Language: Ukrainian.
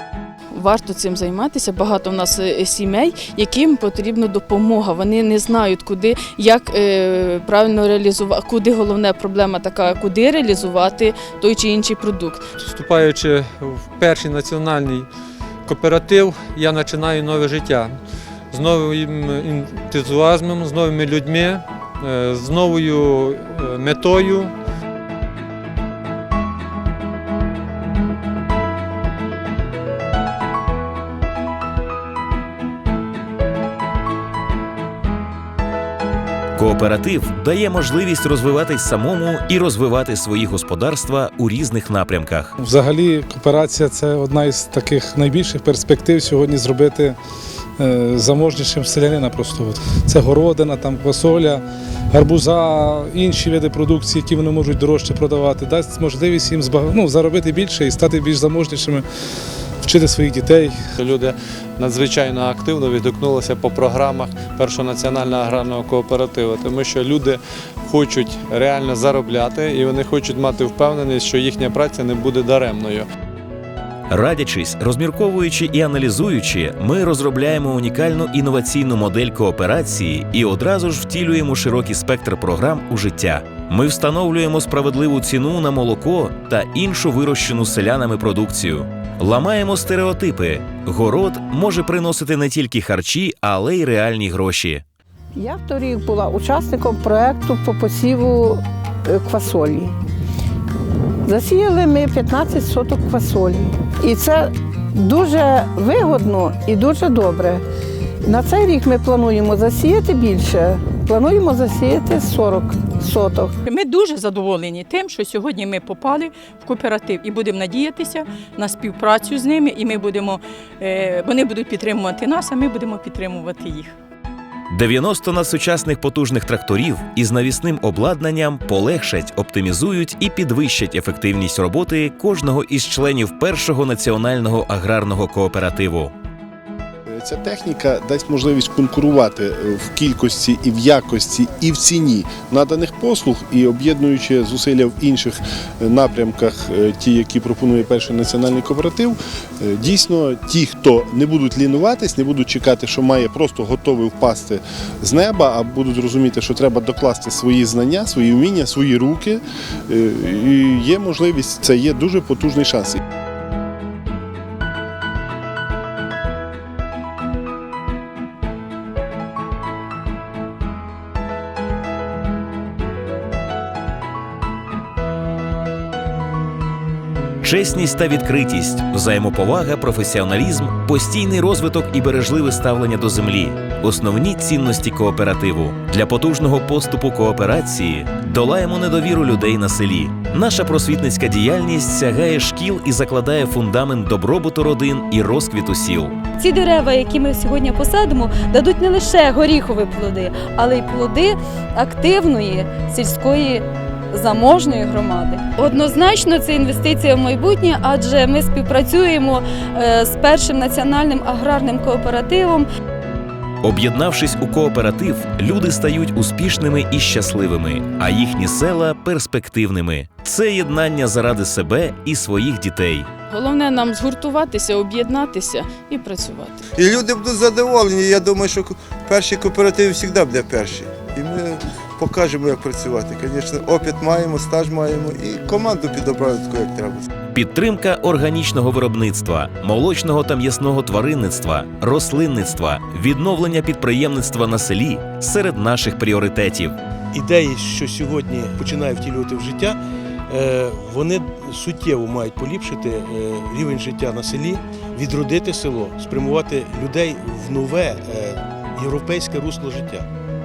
Варто цим займатися. Багато в нас е, сімей, яким потрібна допомога. Вони не знають, куди як е, правильно реалізувати, куди головна проблема така, куди реалізувати той чи інший продукт. Вступаючи в перший національний кооператив, я починаю нове життя з новим ентузіазмом, з новими людьми, е, з новою е, метою. Кооператив дає можливість розвиватись самому і розвивати свої господарства у різних напрямках. Взагалі, кооперація це одна із таких найбільших перспектив сьогодні зробити е, заможнішим селянина простого. Це городина, там квасоля, гарбуза, інші види продукції, які вони можуть дорожче продавати, дасть можливість їм збаг... ну, заробити більше і стати більш заможнішими, вчити своїх дітей. Люди надзвичайно активно відгукнулися по програмах Першого національного аграрного кооперативу, тому що люди хочуть реально заробляти і вони хочуть мати впевненість, що їхня праця не буде даремною. Радячись, розмірковуючи і аналізуючи, ми розробляємо унікальну інноваційну модель кооперації і одразу ж втілюємо широкий спектр програм у життя. Ми встановлюємо справедливу ціну на молоко та іншу вирощену селянами продукцію. Ламаємо стереотипи. Город може приносити не тільки харчі, але й реальні гроші. Я торік була учасником проєкту по посіву е, квасолі. Засіяли ми 15 соток квасолі. І це дуже вигодно і дуже добре. На цей рік ми плануємо засіяти більше. Плануємо засіяти 40 соток. Ми дуже задоволені тим, що сьогодні ми попали в кооператив і будемо надіятися на співпрацю з ними, і ми будемо, е, вони будуть підтримувати нас, а ми будемо підтримувати їх. 90 надсучасних потужних тракторів із навісним обладнанням полегшать, оптимізують і підвищать ефективність роботи кожного із членів першого національного аграрного кооперативу. Ця техніка дасть можливість конкурувати е, в кількості і в якості, і в ціні наданих послуг, і об'єднуючи зусилля в інших е, напрямках, е, ті, які пропонує перший національний кооператив, дійсно ті, хто не будуть лінуватись, не будуть чекати, що має просто готовий впасти з неба, а будуть розуміти, що треба докласти свої знання, свої вміння, свої руки. І є можливість, це є дуже потужний шанс. Чесність та відкритість, взаємоповага, професіоналізм, постійний розвиток і бережливе ставлення до землі основні цінності кооперативу. Для потужного поступу кооперації долаємо недовіру людей на селі. Наша просвітницька діяльність сягає шкіл і закладає фундамент добробуту родин і розквіту сіл. Ці дерева, які ми сьогодні посадимо, дадуть не лише горіхові плоди, але й плоди активної сільської заможної громади. Однозначно, це інвестиція в майбутнє, адже ми співпрацюємо е, з першим національним аграрним кооперативом. Об'єднавшись у кооператив, люди стають успішними і щасливими, а їхні села перспективними. Це єднання заради себе і своїх дітей. Головне нам згуртуватися, об'єднатися і працювати. І люди будуть задоволені. Я думаю, що перший кооператив завжди буде перший. І ми покажемо, як працювати. Звісно, опит маємо, стаж маємо і команду підобрали таку, як треба. Підтримка органічного виробництва, молочного та м'ясного тваринництва, рослинництва, відновлення підприємництва на селі серед наших пріоритетів. ідеї, що сьогодні починає втілювати в життя, е, вони суттєво мають поліпшити е, рівень життя на селі, відродити село, спрямувати людей в нове е, європейське русло життя.